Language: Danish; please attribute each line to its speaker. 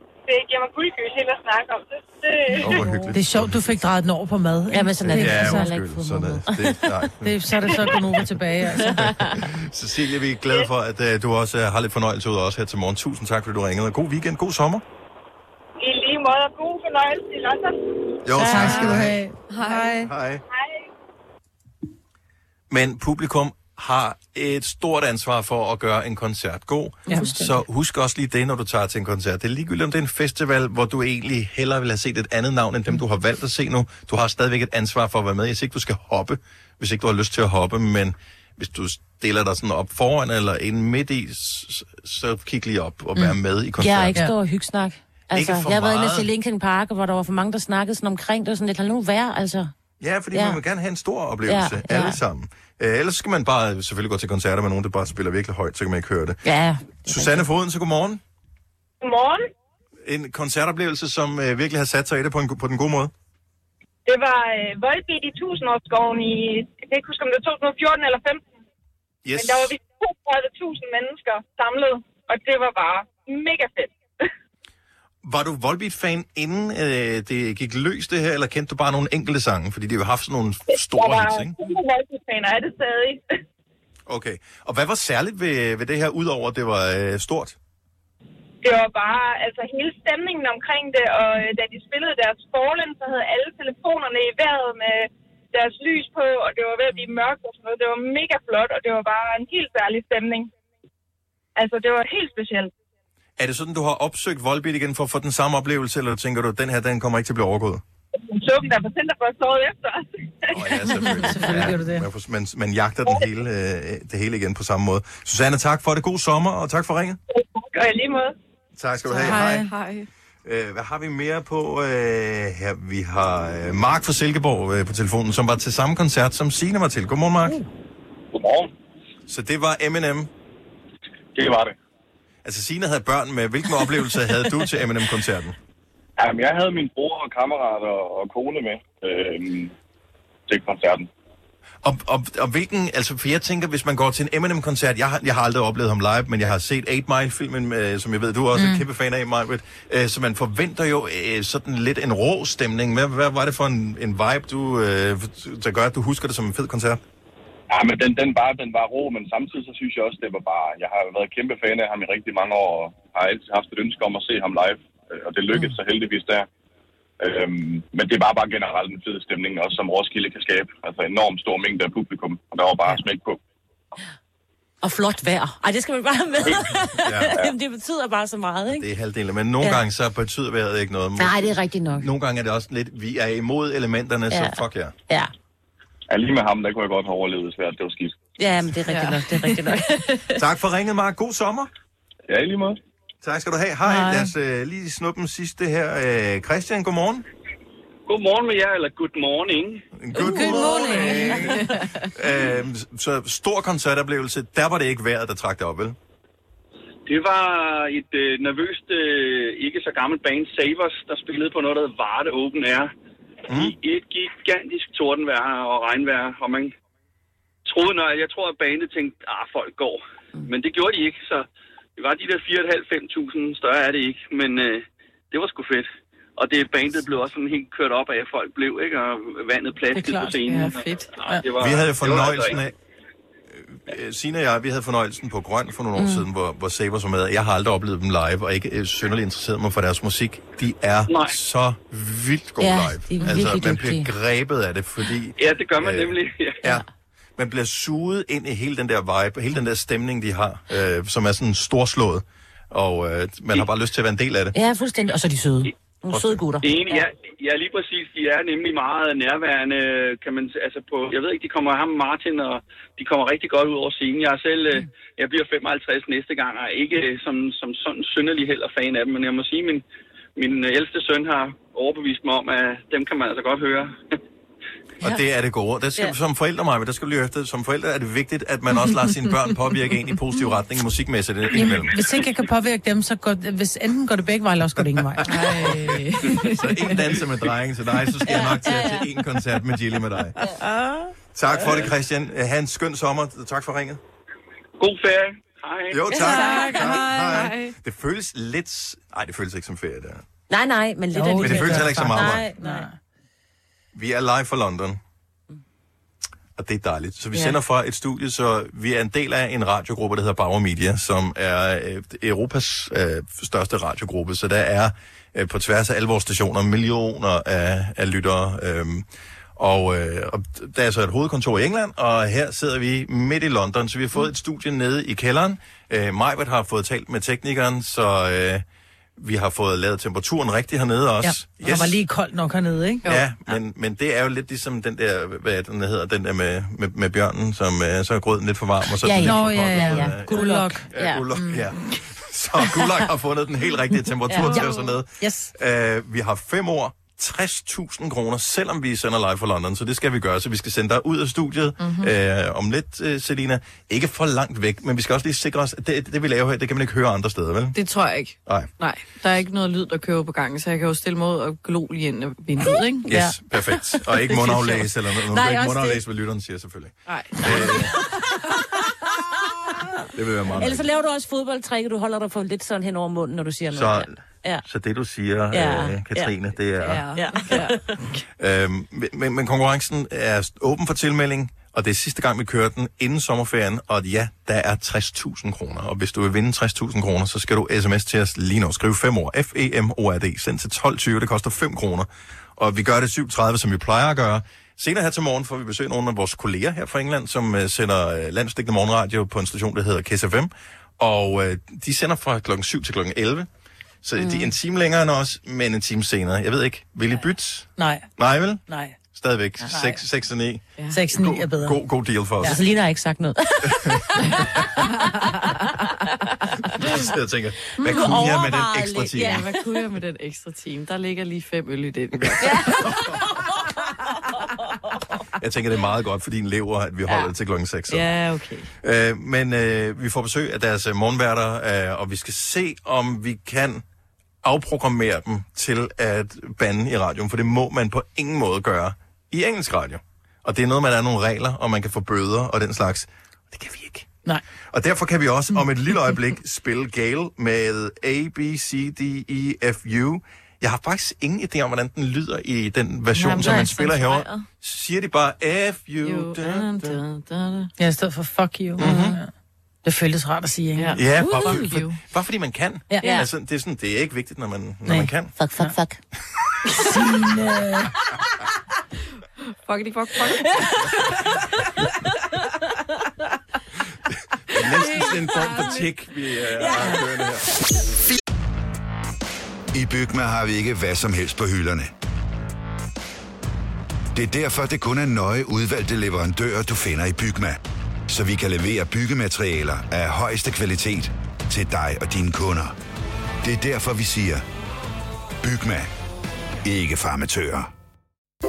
Speaker 1: det giver mig guldgys helt at snakke om det. det
Speaker 2: Åh, hvor hyggeligt.
Speaker 3: Det er sjovt, du fik drejet den over på mad. Ja, men
Speaker 2: sådan er det. Ja, undskyld, sådan er det. Det- nej.
Speaker 3: det. er- Så er det så kun over tilbage, altså.
Speaker 2: Cecilie, vi er glade for, at uh, du også uh, har lidt fornøjelse ud af os her til morgen. Tusind tak, fordi du ringede. Og God weekend, god sommer.
Speaker 1: I lige måde, og god fornøjelse i London.
Speaker 2: Jo, tak. Tak
Speaker 1: skal du have.
Speaker 3: Hej.
Speaker 2: Hej. Men publikum har et stort ansvar for at gøre en koncert god.
Speaker 4: Ja, fuldstændig.
Speaker 2: så husk også lige det, når du tager til en koncert. Det er ligegyldigt, om det er en festival, hvor du egentlig hellere vil have set et andet navn, end dem, du har valgt at se nu. Du har stadigvæk et ansvar for at være med. Jeg siger ikke, du skal hoppe, hvis ikke du har lyst til at hoppe, men hvis du stiller dig sådan op foran eller ind midt i, s- s- så kig lige op og vær
Speaker 5: Mm.
Speaker 2: med i koncerten.
Speaker 5: Jeg er ikke stor hyggesnak. Altså,
Speaker 2: Ikke for
Speaker 5: jeg har været inde og se
Speaker 2: meget.
Speaker 5: Linkin Park, hvor der var for mange, der snakkede sådan omkring det, og sådan lidt, lad nu være, altså.
Speaker 2: Ja, fordi
Speaker 5: Ja.
Speaker 2: ja. man vil gerne have en stor oplevelse, ja,
Speaker 5: Ja, ja.
Speaker 2: ja. alle sammen. Øh, ellers skal man bare selvfølgelig gå til koncerter med nogen, der bare spiller virkelig højt, så kan man ikke høre det.
Speaker 5: Ja.
Speaker 2: Susanne Foden, så godmorgen.
Speaker 1: Godmorgen.
Speaker 2: En koncertoplevelse, som øh, virkelig har sat sig i det på, en, go- på den gode måde.
Speaker 1: Det var øh, Volbeat i Tusindårsskoven i, jeg kan ikke huske, om det var 2014 eller 15.
Speaker 2: Yes.
Speaker 1: Men der var vi 32.000 mennesker samlet, og det var bare mega fedt.
Speaker 2: Var du Volbeat-fan, inden øh, det gik løs det her, eller kendte du bare nogle enkelte sange? Fordi de har haft sådan nogle
Speaker 1: jeg
Speaker 2: store
Speaker 1: var
Speaker 2: hits, ikke?
Speaker 1: kæmpe Volbeat-fan, og er det stadig.
Speaker 2: Okay. Og hvad var særligt ved, ved det her, udover at det var øh, stort?
Speaker 1: Det var bare, altså hele stemningen omkring det, og øh, da de spillede deres Fallen, så havde alle telefonerne i vejret med deres lys på, og det var ved at blive mørkt og sådan noget. Det var mega flot, og det var bare en helt særlig stemning. Altså, det var helt specielt.
Speaker 2: Er det sådan, du har opsøgt Volbeat igen for at få den samme oplevelse, eller tænker du, at den her, den kommer ikke til at blive overgået?
Speaker 1: Suppen der på Centerbox året efter.
Speaker 2: Åh ja, selvfølgelig. selvfølgelig
Speaker 1: gjorde du det.
Speaker 2: Man, man, man jagter den hele, øh, det hele igen på samme måde. Susanne, tak for det. God sommer, og tak for ringet.
Speaker 1: Gør jeg lige måde.
Speaker 2: Tak skal du have. Hej.
Speaker 1: Hej.
Speaker 2: Øh, hvad har vi mere på? Øh, her, vi har øh, Mark fra Silkeborg øh, på telefonen, som var til samme koncert, som Signe var til. Godmorgen, Mark.
Speaker 6: Uh. Godmorgen.
Speaker 2: Så det var M&M?
Speaker 6: Det var det.
Speaker 2: Altså, Signe havde børn med. Hvilken oplevelse havde du til M&M-koncerten?
Speaker 6: Jamen, jeg havde min bror og kammerat og, og kone med øhm, til koncerten.
Speaker 2: Og, og, og hvilken, altså for jeg tænker, hvis man går til en Eminem-koncert, jeg har, jeg har aldrig oplevet ham live, men jeg har set 8 Mile-filmen, øh, som jeg ved, du er også mm.
Speaker 6: Mm.
Speaker 2: en kæmpe fan af, Margaret, øh, så man forventer jo øh, sådan lidt en rå stemning. Hvad, hvad var det for en, en vibe, du, øh, der gør, at du husker det som en fed koncert?
Speaker 6: Ja, men den, den, var, den var ro, men samtidig så synes jeg også, det var bare... Jeg har været kæmpe fan af ham i rigtig mange år, og har altid haft et ønske om at se ham live. øh, Og det lykkedes så heldigvis der. Øhm, men det var bare generelt en fed stemning, også som Roskilde kan skabe. Altså enormt stor mængde af publikum, og der var bare smæk på.
Speaker 5: Og flot vejr. Ej, det skal man bare have med.
Speaker 2: Ja.
Speaker 5: Jamen, det betyder bare så meget, ikke?
Speaker 2: Det er halvdelen, men nogle
Speaker 5: Ja.
Speaker 2: ja. gange så betyder vejret ikke noget.
Speaker 5: Nej, det er rigtigt nok.
Speaker 2: Nogle gange er det også lidt, vi er imod elementerne, ja.
Speaker 5: Ja.
Speaker 2: så fuck jer. Yeah.
Speaker 5: Ja.
Speaker 6: Ja, lige med ham, der kunne jeg godt have overlevet svært. Det var skidt.
Speaker 5: Ja, men det er rigtigt ja. nok, det er rigtigt nok.
Speaker 2: Tak for ringet, Mark. God sommer.
Speaker 6: Ja, i lige måde.
Speaker 2: Tak skal du have. Hej. Hej. Lad os øh, lige snuppe den sidste her. Øh, Christian, godmorgen.
Speaker 7: Godmorgen med jer, eller good morning.
Speaker 2: Good, good morning. øh, så stor koncertoplevelse. Der var det ikke vejret, der trak det op, vel?
Speaker 7: Det var et øh, nervøst, øh, ikke så gammelt band, Savers, der spillede på noget, der hed Varde Open Air. Mm. I et gigantisk tordenvejr og regnvejr, og man troede, når jeg tror, at bandet tænkte, ah, folk går. Mm. Men det gjorde de ikke, så det var de der 4.500-5.000, større er det ikke, men øh, det var sgu fedt. Og det bandet blev også sådan helt kørt op af, at folk blev, ikke? Og vandet plaskede på scenen.
Speaker 8: Ja, fedt.
Speaker 7: Ja, det var,
Speaker 2: Vi havde jo
Speaker 7: det var altså
Speaker 2: fornøjelsen
Speaker 7: ikke-
Speaker 2: af... Øh, Signe og jeg, vi havde fornøjelsen på Grøn for nogle år
Speaker 7: Mm.
Speaker 2: mm. siden, hvor, hvor Sabers var med. Jeg har aldrig oplevet dem live, og ikke øh, synderligt interesseret mig for deres musik. De er
Speaker 7: Nej.
Speaker 2: Nej. så vildt gode
Speaker 7: Ja, de
Speaker 2: live.
Speaker 7: er
Speaker 2: Altså,
Speaker 7: virkelig
Speaker 2: man
Speaker 7: dygtige.
Speaker 2: bliver grebet af det, fordi...
Speaker 7: Ja, det gør man
Speaker 2: Øh,
Speaker 7: nemlig.
Speaker 2: Ja. Man bliver suget ind i hele den der vibe, og hele den der stemning, de har, øh, som er sådan storslået. Og øh, man har bare lyst til at være en del af det.
Speaker 5: Ja, fuldstændig. Og så er de søde. Nogle søde gutter.
Speaker 7: Enig, ja. ja, lige præcis. De er nemlig meget nærværende, kan man s- altså på, jeg ved ikke, de kommer ham og Martin, og de kommer rigtig godt ud over scenen. Jeg er selv, øh, jeg bliver 55 næste gang, og er ikke øh, som, som sådan synderlig heller fan af dem, men jeg må sige, min, min øh, ældste søn har overbevist mig om, at dem kan man altså godt høre.
Speaker 2: Og det er det gode. Der skal,
Speaker 7: Ja.
Speaker 2: ja. Som forældre, Maja, der skal du lige efter, som forældre er det vigtigt, at man også lader sine børn påvirke en i positiv retning musikmæssigt indimellem.
Speaker 3: Jamen, hvis ikke jeg kan påvirke dem, så går, hvis enten går det begge vej, eller også går det ingen vej.
Speaker 2: så en danser med drengen til dig, så skal jeg nok til, til en koncert med Gilly med dig. Tak for det, Christian. Ha' en skøn sommer. Tak for ringet.
Speaker 7: God ferie. Hej.
Speaker 2: Jo, tak.
Speaker 5: Tak. Hej.
Speaker 2: Det føles lidt... Nej, det føles ikke som ferie, der.
Speaker 5: Nej, nej, men lidt
Speaker 2: Jo,
Speaker 5: af
Speaker 2: men det føles heller ikke så meget,
Speaker 5: Nej, nej.
Speaker 2: Vi er live fra London. Og det er dejligt. Så vi
Speaker 5: Ja.
Speaker 2: ja. sender fra et studie, så vi er en del af en radiogruppe, der hedder Bauer Media, som er øh, Europas øh, største radiogruppe. Så der er øh, på tværs af alle vores stationer millioner af, af lyttere. Øh, Og, øh, og der er så et hovedkontor i England, og her sidder vi midt i London, så vi har fået et studie nede i kælderen. Øh, Majbert har fået talt med teknikeren, så øh, vi har fået lavet temperaturen rigtig hernede også.
Speaker 3: Ja, yes. Der var lige koldt nok hernede, ikke?
Speaker 2: Ja, men, men det er jo lidt ligesom den der, hvad er det, den hedder, den der med, med, med bjørnen, som øh, så er grøden lidt for varm, og så er
Speaker 3: ja,
Speaker 2: den lidt for kold.
Speaker 3: ja. Nå, ja, ja, ja.
Speaker 2: Øh,
Speaker 3: Gulag.
Speaker 2: Ja, Gulag, ja. Så Gulag har fundet den helt rigtige temperatur
Speaker 3: Ja.
Speaker 2: ja. til os hernede.
Speaker 3: Yes.
Speaker 2: Uh, vi har fem år, 60.000 kroner, selvom vi sender live fra London, så det skal vi gøre. Så vi skal sende dig ud af studiet
Speaker 9: Mhm.
Speaker 2: mm-hmm. uh, om lidt, uh, Selina. Ikke for langt væk, men vi skal også lige sikre os, at det, det vi laver her, det kan man ikke høre andre steder, vel?
Speaker 8: Det tror jeg ikke.
Speaker 2: Nej.
Speaker 8: Nej, der er ikke noget lyd, der kører på gangen, så jeg kan jo stille mig ud og glo lige ind ad vinduet, ikke?
Speaker 2: Yes, ja. perfekt. Og ikke
Speaker 8: Det synes jeg
Speaker 2: mundaflæse,
Speaker 8: også.
Speaker 2: eller noget.
Speaker 8: Nej,
Speaker 2: Nej, ikke
Speaker 8: også det.
Speaker 2: mundaflæse, hvad lytteren siger, selvfølgelig.
Speaker 8: Nej.
Speaker 2: Det vil være meget
Speaker 5: Ellers så laver du også fodboldtræk, og du holder dig for lidt sådan hen over munden, når du siger
Speaker 2: Så-
Speaker 5: noget. Ja.
Speaker 2: Så det, du siger,
Speaker 5: Ja,
Speaker 2: ja, øh, Katrine, ja, det er... Ja.
Speaker 5: ja. ja.
Speaker 2: Øhm, men, men konkurrencen er åben for tilmelding, og det er sidste gang, vi kører den inden sommerferien. Og ja, der er 60.000 kroner. Og hvis du vil vinde 60.000 kroner, så skal du sms til os lige nu. Skriv 5 år. F-E-M-O-R-D. Send til 12.20. Det koster 5 kroner. Og vi gør det 7.30, som vi plejer at gøre. Senere her til morgen får vi besøg af nogle af vores kolleger her fra England, som uh, sender uh, landstækkende morgenradio på en station, der hedder KSFM. Og uh, de sender fra klokken 7 til klokken 11. Så mm. de er en time længere end os, men en time senere. Jeg ved ikke, vil I bytte?
Speaker 3: Nej,
Speaker 2: Nej, vel?
Speaker 3: nej.
Speaker 2: Stadigvæk.
Speaker 3: Nej.
Speaker 2: 6, 6 og 9.
Speaker 3: 6-9 er bedre.
Speaker 2: God, god deal for os.
Speaker 5: Ja.
Speaker 2: Ja.
Speaker 5: Så lige Altså, har ikke sagt noget.
Speaker 2: Så jeg tænker,
Speaker 8: Mm.
Speaker 2: hvad kunne jeg med den
Speaker 8: Overveje
Speaker 2: ekstra
Speaker 8: lidt.
Speaker 2: time?
Speaker 8: Ja, hvad kunne jeg med den ekstra time? Der ligger lige fem øl i den.
Speaker 2: Jeg tænker, det er meget godt for din lever, at vi holder ja. det til klokken 6.
Speaker 8: ja, okay.
Speaker 2: Øh, men øh, vi får besøg af deres øh, morgenværter, øh, og vi skal se, om vi kan afprogrammere dem til at bande i radioen, for det må man på ingen måde gøre i engelsk radio. Og det er noget, man er nogle regler, og man kan få bøder og den slags.
Speaker 3: Nej.
Speaker 2: Og derfor kan vi også om et lille øjeblik spille Gale med A, B, C, D, E, F, U. Jeg har faktisk ingen idé om, hvordan den lyder i den version,
Speaker 3: Jamen,
Speaker 2: Jamen,
Speaker 3: der
Speaker 2: som
Speaker 3: er
Speaker 2: man
Speaker 3: ikke
Speaker 2: spiller herovre.
Speaker 3: censureret.
Speaker 2: Siger de bare F, U,
Speaker 3: You,
Speaker 2: da,
Speaker 3: da,
Speaker 2: da.
Speaker 3: Ja, i stedet for fuck you. Mm-hmm. Det føltes rart at sige, ikke?
Speaker 2: Ja, bare, for, for, bare fordi man kan.
Speaker 3: Ja.
Speaker 2: Ja.
Speaker 3: Ja.
Speaker 2: Altså, det, er sådan, det er ikke vigtigt, når man, når
Speaker 3: Nej.
Speaker 2: man kan.
Speaker 5: Fuck, fuck, fuck.
Speaker 3: Signe.
Speaker 8: Fuck it, fuck, fuck.
Speaker 2: Det er næsten sådan en form for tik, vi øh, har kørende her.
Speaker 10: I Bygma har vi ikke hvad som helst på hylderne. Det er derfor, det kun er nøje udvalgte leverandører, du finder i Bygma. Så vi kan levere byggematerialer af højeste kvalitet til dig og dine kunder. Det er derfor, vi siger, Bygma. Ikke farmatører.